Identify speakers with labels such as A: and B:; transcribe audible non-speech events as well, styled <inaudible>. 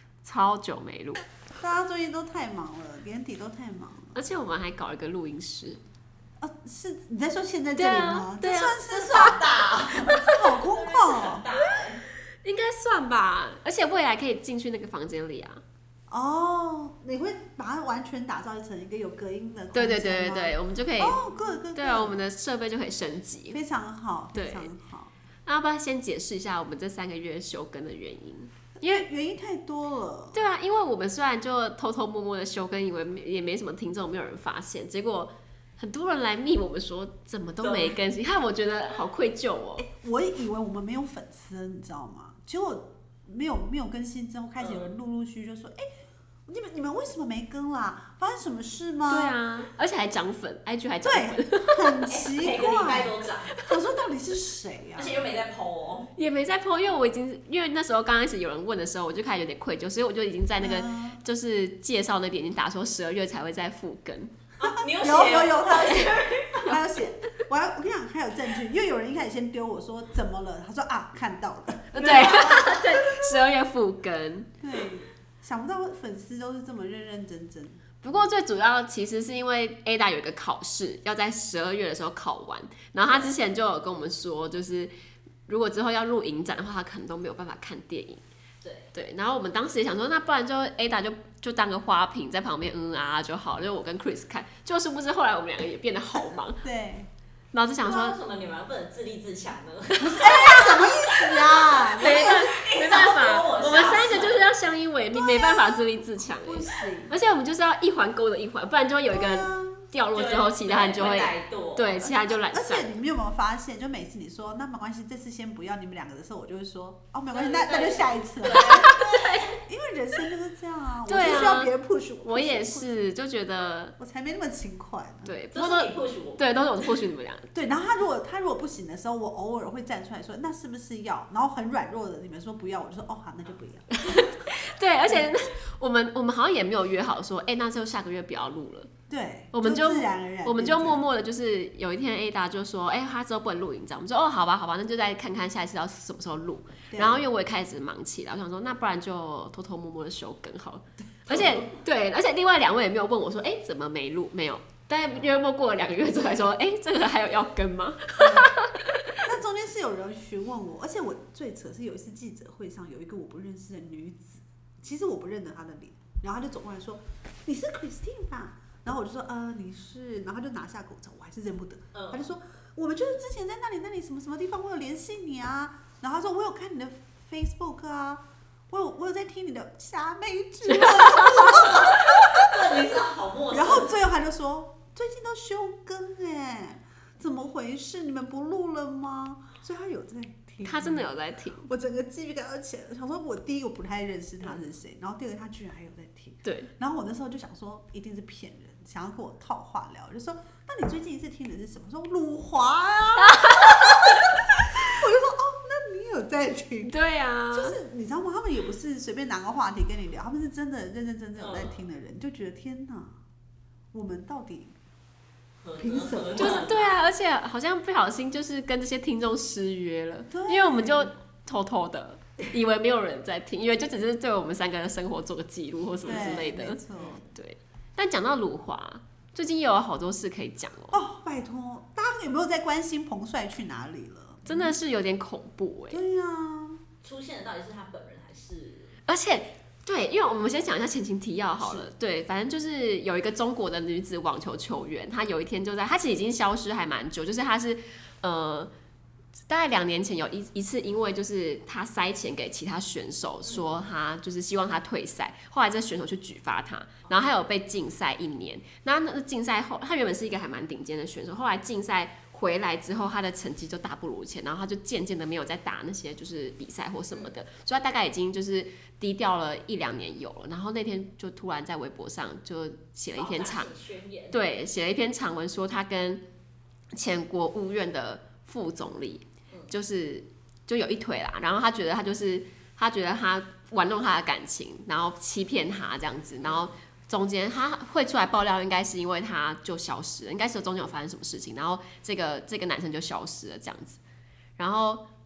A: 超久没录，
B: 大家最近都太忙了，年底都太忙了。
A: 而且我们还搞了个录音室，
B: 哦，是你在说现在这里吗？
A: 对啊对啊
B: 这算是算
C: 大，
B: <laughs> 这好空旷哦。
C: 大，
A: 应该算吧。而且未来可以进去那个房间里啊。
B: 哦，你会把它完全打造成一个有隔音的空
A: 对
B: 间
A: 对对对
B: 吗
A: 对，我们就可以，
B: 哦，各各
A: 对啊，我们的设备就可以升级。
B: 非常好，
A: 对
B: 非常好。
A: 那要不要先解释一下我们这三个月休更的原因？因
B: 因
A: 为
B: 为原因太多了，
A: 对啊，因为我们虽然就偷偷摸摸的休更，以为没也没什么听众，没有人发现，结果很多人来密我们说怎么都没更新，害我觉得好愧疚哦。
B: 我以为我们没有粉丝，你知道吗？结果没有没有更新之后，开始有人陆陆续续就
A: 嗯
B: 说，哎、你们你们为什么没更啦？发生什么事吗？
A: 对啊，而且还涨粉，IG 还涨粉，
B: 对，很奇
C: 每个礼拜
B: 怪。
C: 都涨，
B: 我说到底是谁啊
C: 而？且又没在 PO 哦，
A: 也没在 PO，因为我已经因为那时候刚开始有人问的时候，我就开始有点愧疚，所以我就已经在那个
B: 嗯
A: 就是介绍那边已经打说十二月才会再复更。
C: 啊你有
B: 有
C: 写
B: 有
C: 哦
B: 有，他有写，他有写。我还我跟你讲，还有证据，因为有人一开始先丢我说怎么了，他说啊看到了。
A: 呃对 <laughs> 对，十二月复更。
B: 对，想不到粉丝都是这么认认真真。
A: 不过最主要其实是因为 Ada 有一个考试要在十二月的时候考完，然后他之前就有跟我们说，就是如果之后要录影展的话，他可能都没有办法看电影。
C: 对，
A: 对，然后我们当时也想说，那不然就 Ada 就就当个花瓶在旁边嗯啊啊就好，就我跟 Chris 看，就是不知后来我们两个也变得好忙，
B: 对，
A: 然后就想
C: 不知道
A: 说
C: 为什么你们不能自立自强呢？
B: 什么意思啊？
A: 没办没
C: <laughs>
A: 办
C: 然后
A: 法，
C: 我
A: 我们
C: 吓
A: 三
C: 死
A: 个就是要相依为命，没办法自立自强欸，
B: 啊不行，
A: 而且我们就是要一环勾着一环，不然就会有一个
B: 对
A: 人
B: 啊
A: 掉落之后，其他人就会
C: 怠惰，
A: 对，其他人就懒
B: 而
A: 散
B: 且。你们有没有发现，就每次你说那没关系，这次先不要你们两个的时候，我就会说哦没关系，那
C: 对对
B: 那
C: 对
B: 就下一次了。因为人生就是这样啊，我
A: 对啊
B: 是需要别人 push 我，
A: 我也，是，就觉得
B: 我才没那么勤快呢。
A: 对，不
C: 都
A: 过
C: 是
A: 都
C: 你 push 我，
A: 对，都是我或许你们俩，
B: 对，然后他如果他如果不行的时候，我偶尔会站出来说那是不是要？然后很软弱的你们说不要，我就说哦好，那就不要。
A: 对，而且我们我们好像也没有约好说，哎、那就下个月不要录了，
B: 对，
A: 我们就
B: 自然而然，
A: 我们就默。默的，就是有一天 A 达就说，哎、他之后不能录影，这样我们说，哦，好吧，好吧，那就再看看下一次要什么时候录。
B: 对
A: 然后因为我也开始忙起来，我想说，那不然就偷偷摸摸的修更好
B: <laughs>
A: 了。而且对，而且另外两位也没有问我说，哎、怎么没录？没有。但约莫过了两个月之后，还说，哎、这个还有要跟吗？
B: 那中间是有人询问我，而且我最扯是有一次记者会上有一个我不认识的女子，其实我不认得她的脸，然后她就走过来说：“你是 Christine 吧？”然后我就说：“呃，你是。”然后她就拿下口罩，我还是认不得。她
C: 嗯，
B: 就说：“我们就是之前在那里那里什么什么地方，我有联系你啊。”然后她说：“我有看你的 Facebook 啊，我有我有在听你的虾妹剧。”
C: 这名字好陌生
B: 然，后最后他就说，最近都休更哎，怎么回事？你们不录了吗？所以他有在听，
A: 他真的。有在听，
B: 我整个鸡皮疙瘩起来，我想说我第一个不太认识他是谁，然后第二个他居然还有在听，
A: 对，
B: 然后我那时候就想说一定是骗人，想要跟我套话聊，我就说那你最近一次听的是什么？我说辱华啊， <laughs> 我就说哦，那你有在听？
A: 对呀、
B: 就是你知道吗？他们也不是随便拿个话题跟你聊，他们是真的认认真真有在
C: 嗯
B: 听的人，就觉得天哪，我们到底
C: 呵呵
B: 凭什么
A: 就是对啊，而且好像不小心就是跟这些听众失约了，
B: 对
A: 因为我们就偷偷的以为没有人在听，因为就只是对我们三个人的生活做个记录或什么之类
B: 对没
A: 的。
B: 错。
A: 但讲到鲁华，最近也有好多事可以讲哦，
B: 哦，拜托，大家有没有在关心彭帅去哪里了？
A: 真的是有点恐怖哎、
B: 对呀、啊，
C: 出现的到底是他本人还是
A: 而且。对，因为我们先讲一下前情提要好了。对，反正就是有一个中国的女子网球球员，她有一天就在，她其实已经消失还蛮久，就是她是呃，大概两年前有一一次，因为就是她塞钱给其他选手，说她就是希望她退赛，后来这选手去举发她，然后她有被禁赛一年。那那禁赛后，她原本是一个还蛮顶尖的选手，后来禁赛。回来之后，她的成绩就大不如前，然后她就渐渐的没有再打那些就是比赛或什么的，所以她大概已经就是低调了一两年有了。然后那天就突然在微博上就写了一篇长
C: 爆炸性宣言？
A: 对，写了一篇长文说他跟前国务院的副总理就是就有一腿啦，然后他觉得他就是他觉得他玩弄他的感情，然后欺骗他这样子，然后中间他会出来爆料，应该是因为他就消失了，应该是中间有发生什么事情，然后这个这个男生就消失了这样子，然后